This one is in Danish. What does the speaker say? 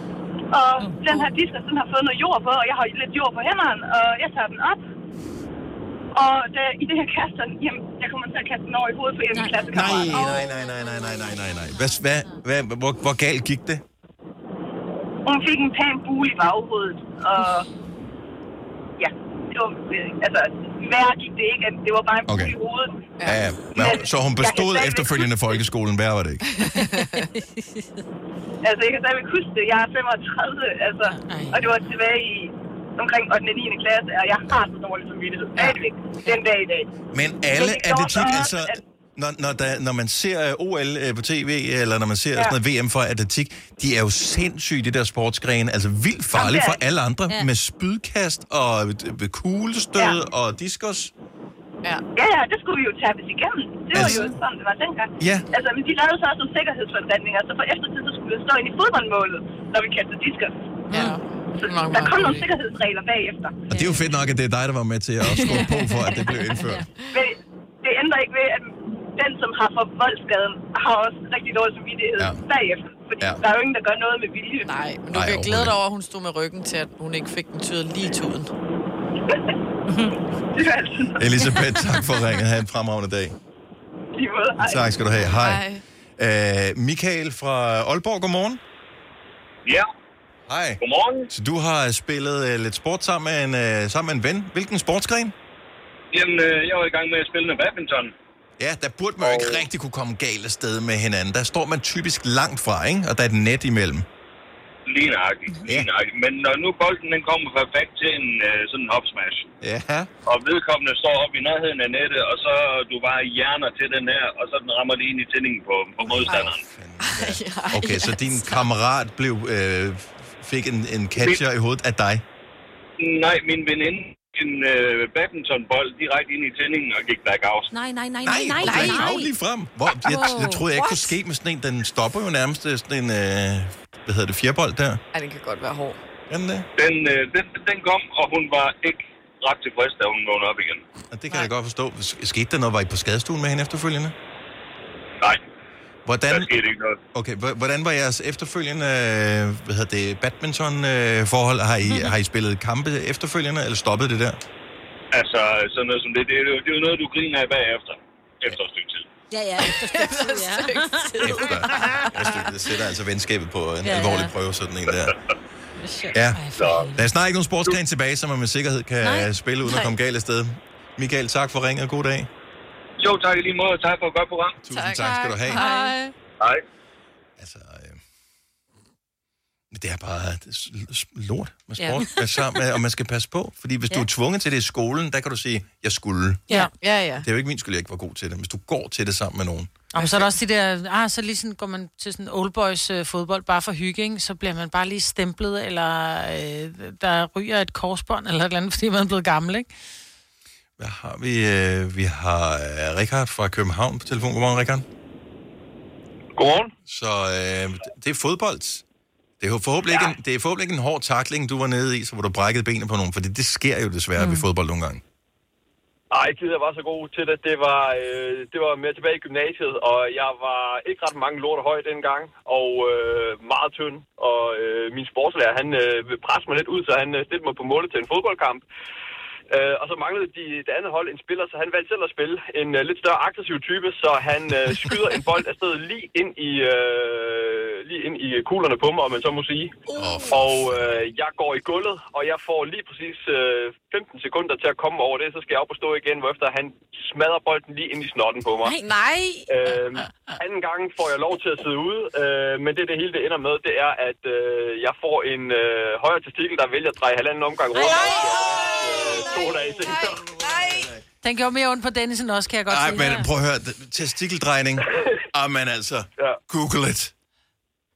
Og den her diskus, den har fået noget jord på, og jeg har lidt jord på hænderne. Og jeg tager den op. Og da, i det her kaster, jamen, jeg kommer til at kaste den over i hovedet på en klassekammerat. Nej, nej, nej, nej, nej, nej, nej, nej, nej. Hvad, hvad, hvad, hvor, hvor galt gik det? Hun fik en pæn bule i baghovedet, og ja, det var, øh, altså, værre gik det ikke, at det var bare en bule Okay. i hovedet. Ja. Ja, men- så hun bestod efterfølgende folkeskolen. Hvad var det ikke? Altså, jeg kan stadigvæk huske det. Jeg er 35, altså, og det var tilbage i omkring 8. og 9. klasse, og jeg har så dårlig samvittighed. Stadigvæk. Den dag i dag. Men Men det alle gjorde atletik, bare, altså... at- Når, når, der, når man ser øh, OL øh, på tv, eller når man ser Ja. ja. sådan noget VM for atletik, de er jo sindssyge, de der sportsgrene. Altså vildt farlige for alle andre, ja. med spydkast og øh, kuglestød ja. og diskus. Ja. ja, ja, det skulle vi jo tappes igennem. Det var Altså- jo sådan, det var dengang. Ja. Altså, men de lavede så også nogle sikkerhedsforanstaltninger, så for eftertid, så skulle det stå ind i fodboldmålet, når vi kastede disker. Ja. Så der kom nogle sikkerhedsregler bagefter. Og det er jo fedt nok, at det er dig, der var med til at skubbe på for, at det blev indført. Men det ændrer ikke ved, at den, som har fået voldskaden, har også rigtig dårlig samvittighed ja. bagefter. Fordi ja. der er jo ingen, der gør noget med vilje. Nej, Men du kan glæde dig over, at hun stod med ryggen til, at hun ikke fik den tyret lige i tuden. Elisabeth, tak for ringet. Ha' en fremragende dag. Tak skal du have. Hej. Hej. Uh, Michael fra Aalborg, godmorgen. Ja. Hej. Godmorgen. Så du har spillet uh, lidt sport sammen med, en, uh, sammen med en ven. Hvilken sportsgren? Jamen, øh, jeg var i gang med at spille med badminton. Ja, der burde man jo ikke rigtig kunne komme galt af sted med hinanden. Der står man typisk langt fra, ikke? Og der er et net imellem. Lige nøjagtigt, lige nøjagtigt. Men når nu bolden den kommer fra back til en øh, sådan en hop smash, Ja. og vedkommende står op i nærheden af nettet, og så du bare hjerner til den her, og så den rammer det ind i tændingen på, på modstanderen. Okay, så din kammerat blev, uh, fik en, en catcher i hovedet af dig. Nej, min veninde en øh, badmintonbold direkte ind i tændingen og gik back out. Nej, nej, nej, Nej, nej, nej, okay. nej. Lige frem. Hvor, jeg, jeg troede jeg ikke kunne ske med sådan en. Den stopper jo nærmest øh, sådan en, øh, hvad hedder det, fjerbold der. Ej, den kan godt være hård. Jamen det. Den, øh, den, den kom, og hun var ikke ret tilfreds, da hun vågnede op igen. Og det kan jeg godt forstå. S- Skete der noget? Var I på skadestuen med hende efterfølgende? Nej. Hvordan, der skete ikke noget. Okay, hv- hvordan var jeres efterfølgende, øh, hvad hedder det, badminton-forhold? har, I, har I spillet kampe efterfølgende, eller stoppet det der? Altså, sådan noget som det, det, er jo, det er jo noget, du griner af bagefter. Efter et stykke tid. Ja, ja, efter Jeg synes, Det sætter altså venskabet på en Ja, ja, ja. alvorlig prøve, sådan en der. Ja, der er snart ikke nogen sportsgren tilbage, som man med sikkerhed kan Nej. Nej. spille uden Nej. at komme galt af sted. Michael, tak for ringet, og god dag. Jo, tak i lige måde, og tak for et godt program. Tusind Tak. tak skal du have. Hej. Hej. Det er bare s- s- lort med Ja. sport ja. sammen med, og man skal passe på. Fordi hvis ja. du er tvunget til det i skolen, der kan du sige, jeg skulle. Ja. Ja, ja. Det er jo ikke min skyld, jeg ikke var god til det. Hvis du går til det sammen med nogen, Jamen, så er der også de der, ah, så lige sådan går man til sådan old boys øh, fodbold bare for hygge, ikke? så bliver man bare lige stemplet, eller øh, der ryger et korsbånd, eller et eller andet, fordi man er blevet gammel, ikke? Hvad har vi? Øh, Vi har øh, Richard fra København på telefon. Godmorgen, Richard. Godmorgen. Så øh, det er fodbold. Det er, forhåbentlig ja. ikke en, det er forhåbentlig ikke en hård takling, du var nede i, så hvor du brækkede benet på nogen, for det sker jo desværre mm. ved fodbold nogle gange. Nej, ikke lige, jeg var så god til det. Det var, øh, det var mere tilbage i gymnasiet, og jeg var ikke ret mange lort høj dengang, og øh, meget tynd. Og øh, min sportslærer, han øh, ville presse mig lidt ud, så han øh, stillede mig på målet til en fodboldkamp. Øh, og så manglede de, det andet hold en spiller, så han valgte selv at spille en øh, lidt større aggressiv type, så han øh, skyder en bold afsted lige ind i, øh, lige ind i kuglerne på mig, om man så må sige. Og øh, jeg går i gulvet, og jeg får lige præcis øh, 15 sekunder til at komme over det, så skal jeg op og stå igen, hvorefter han smadrer bolden lige ind i snotten på mig. Nej, nej. Øh, anden gang får jeg lov til at sidde ude, øh, men det, det hele det ender med, det er, at øh, jeg får en øh, højre testikel, der vælger at dreje halvanden omgang rundt. øh, to dage senere. Den gjorde mere ondt på Dennis end også, kan jeg godt Nej, sige. men prøv at høre. Testikeldrejning. Ah, men altså. Ja. Google it.